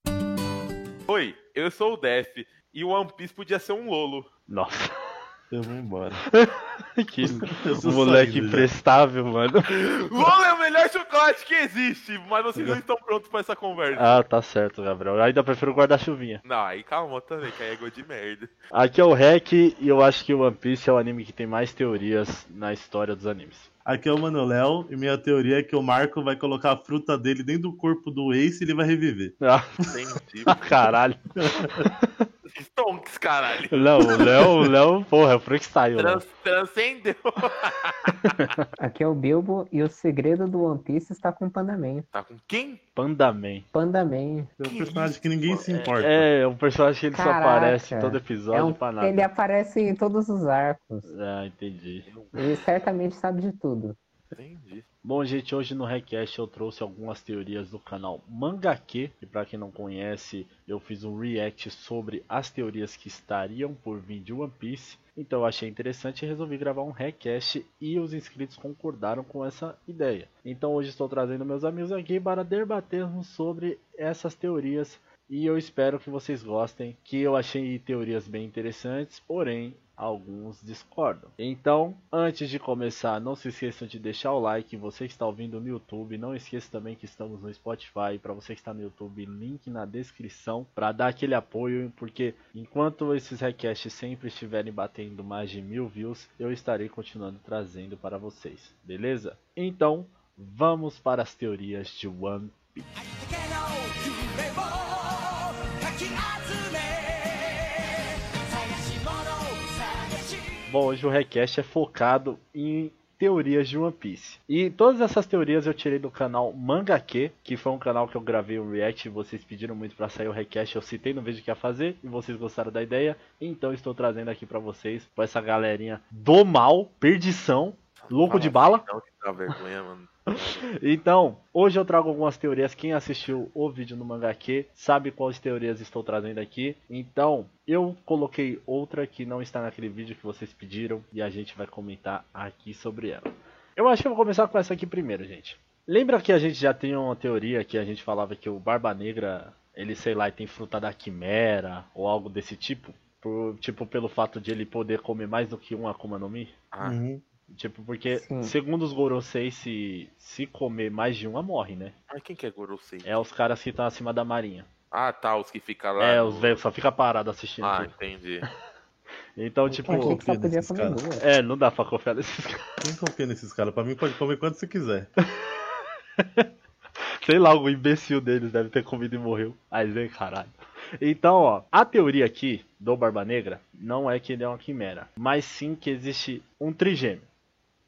Oi, eu sou o Def e o One Piece podia ser um Lolo. Nossa, Eu vou embora. que Eu sou moleque saído já. imprestável, mano. Lolo é o melhor chocolate que existe, mas vocês não estão prontos pra essa conversa. Ah, tá certo, Gabriel. Eu ainda prefiro guardar chuvinha. Não, aí calma também, que aí é gol de merda. Aqui é o Hack e eu acho que o One Piece é o anime que tem mais teorias na história dos animes. Aqui é o Mano Léo, e minha teoria é que o Marco vai colocar a fruta dele dentro do corpo do Ace e ele vai reviver. Ah, Entendi. caralho. Stonks, caralho. Não, o Léo, o Léo, porra, é o freestyle. Léo. Trans- transcendeu. Aqui é o Bilbo e o segredo do One Piece está com o Pandaman. Tá com quem? Pandaman. Pandaman. É um personagem que ninguém se importa. É, é um personagem que ele só Caraca. aparece em todo É episódio um- pra nada. ele aparece em todos os arcos. Ah, entendi. Ele certamente sabe de tudo. Entendi. Bom, gente, hoje no Request eu trouxe algumas teorias do canal Mangake, e pra quem não conhece, eu fiz um react sobre as teorias que estariam por vir de One Piece. Então eu achei interessante e resolvi gravar um request e os inscritos concordaram com essa ideia. Então hoje estou trazendo meus amigos aqui para debatermos sobre essas teorias e eu espero que vocês gostem, que eu achei teorias bem interessantes, porém alguns discordam. Então, antes de começar, não se esqueçam de deixar o like, você que está ouvindo no YouTube, não esqueça também que estamos no Spotify, para você que está no YouTube, link na descrição para dar aquele apoio, porque enquanto esses requests sempre estiverem batendo mais de mil views, eu estarei continuando trazendo para vocês, beleza? Então, vamos para as teorias de One Piece. ありのけの夢をかき集め探し物を探し Bom, hoje o Request é focado em teorias de One Piece. E todas essas teorias eu tirei do canal Mangake, que foi um canal que eu gravei um react, vocês pediram muito pra sair o Request, eu citei no vídeo que ia fazer e vocês gostaram da ideia, então estou trazendo aqui pra vocês, pra essa galerinha do mal, perdição, louco de bala. assim, Não, que dá vergonha, mano. Então, hoje eu trago algumas teorias. Quem assistiu o vídeo no Mangake sabe quais teorias estou trazendo aqui. Então, eu coloquei outra que não está naquele vídeo que vocês pediram e a gente vai comentar aqui sobre ela. Eu acho que eu vou começar com essa aqui primeiro, gente. Lembra que a gente já tem uma teoria que a gente falava que o Barba Negra, ele sei lá, tem fruta da quimera ou algo desse tipo? Por- tipo, pelo fato de ele poder comer mais do que um Akuma no Mi? Ah, Uhum. Tipo, porque Sim. segundo os Gorosei, se, se comer mais de uma, morre, né? mas quem que é Gorosei? É os caras que estão acima da marinha. Ah, tá, os que ficam lá. é, no- os velhos só fica parado assistindo. Ah, tudo. entendi. Então, Eu achei tipo, Pô, que só podia nesses comer caras. duas. é, não dá pra confiar nesses caras. Quem confia nesses caras? Pra mim pode comer quanto você quiser. Sei lá, o imbecil deles deve ter comido e morreu. Aí vem, caralho. Então, ó, a teoria aqui do Barba Negra não é que ele é uma quimera, mas sim que existe um trigêmeo.